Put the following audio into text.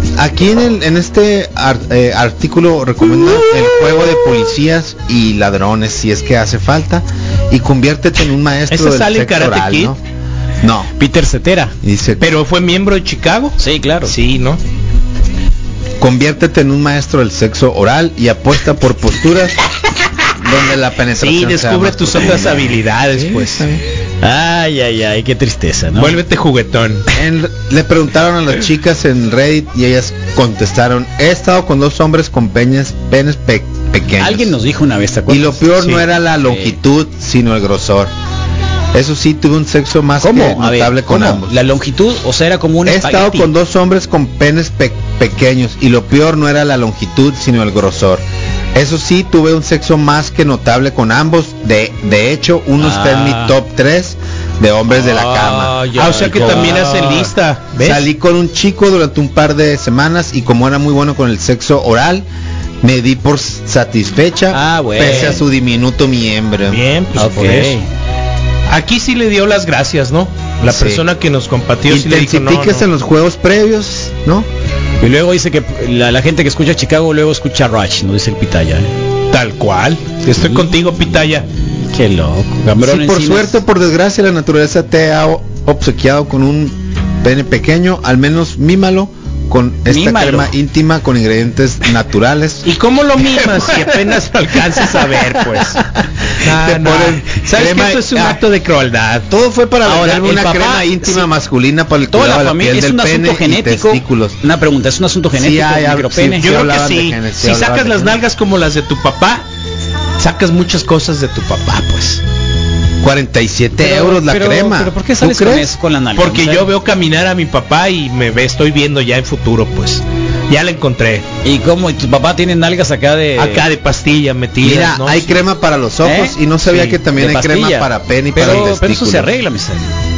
Aquí en, el, en este ar- eh, artículo recomienda el juego de policías y ladrones si es que hace falta y conviértete en un maestro ¿Ese del sale en sexo Karate oral, Kid? ¿no? No, Peter Cetera. dice, Pero fue miembro de Chicago. Sí, claro. Sí, ¿no? conviértete en un maestro del sexo oral y apuesta por posturas donde la penetración Sí, sea descubre más tus profunda. otras habilidades, pues. está bien. Ay, ay, ay, qué tristeza, ¿no? Vuélvete juguetón. En- le preguntaron a las chicas en Reddit y ellas contestaron, he estado con dos hombres con peñas, penes pe- pequeños. Alguien nos dijo una vez, ¿te y acuerdas? lo peor Sí. no era la Sí. longitud, sino el grosor. Eso sí, tuve un sexo más que ¿Cómo? A ver, notable con ¿cómo? ambos. La longitud, o sea, era como un He estado espagueti. con dos hombres con penes pe- pequeños y lo peor no era la longitud, sino el grosor. Eso sí, tuve un sexo más que notable con ambos. De, de hecho, uno está en mi Ah. top 3 de hombres de la cama. Ay, Ah, o sea ay, que cómo. también hace lista. ¿Ves? Salí con un chico durante un par de semanas y como era muy bueno con el sexo oral, me di por satisfecha Ah, bueno. pese a su diminuto miembro. Bien, pues Ah, Ok. por eso. Aquí sí le dio las gracias, ¿no? La Sí. persona que nos compartió sí le dijo, no, Intensifíquese en no. los juegos previos, ¿no? Y luego dice que la, la gente que escucha Chicago luego escucha Rush, no dice el Pitaya. ¿eh? Tal cual. Estoy Sí. contigo, Pitaya. Qué loco. si por suerte o por desgracia la naturaleza te ha o- obsequiado con un pene pequeño, al menos mímalo con esta Mímalo. crema íntima con ingredientes naturales. ¿Y cómo lo mimas si apenas lo alcanzas a ver, pues? No, Te no. ponen ¿Sabes que crema- esto es un ah. acto de crueldad? Todo fue para Ahora, vender el una papá- crema íntima sí. masculina para el Toda cuidado la de familia piel es del un pene asunto y genético. testículos. Una pregunta, es un asunto genético. hay el algo- micropene. sí, Yo creo que hablaban de sí. genes, sí si hablaban sacas de las genes. nalgas como las de tu papá, sacas muchas cosas de tu papá, pues. 47 euros la pero- crema. Pero ¿por qué ¿Tú sales con, crees? eso, con la nalga? Porque O sea, yo veo caminar a mi papá y me ve, estoy viendo ya en futuro, pues. Ya la encontré. ¿Y cómo? ¿Y tu papá tiene nalgas acá de...? Acá de pastilla metidas, Mira, ¿no? hay Sí. crema para los ojos ¿Eh? y no sabía Sí, que también de hay crema pastilla. para pene y pero, para el Pero eso testículo. se arregla, mi señor.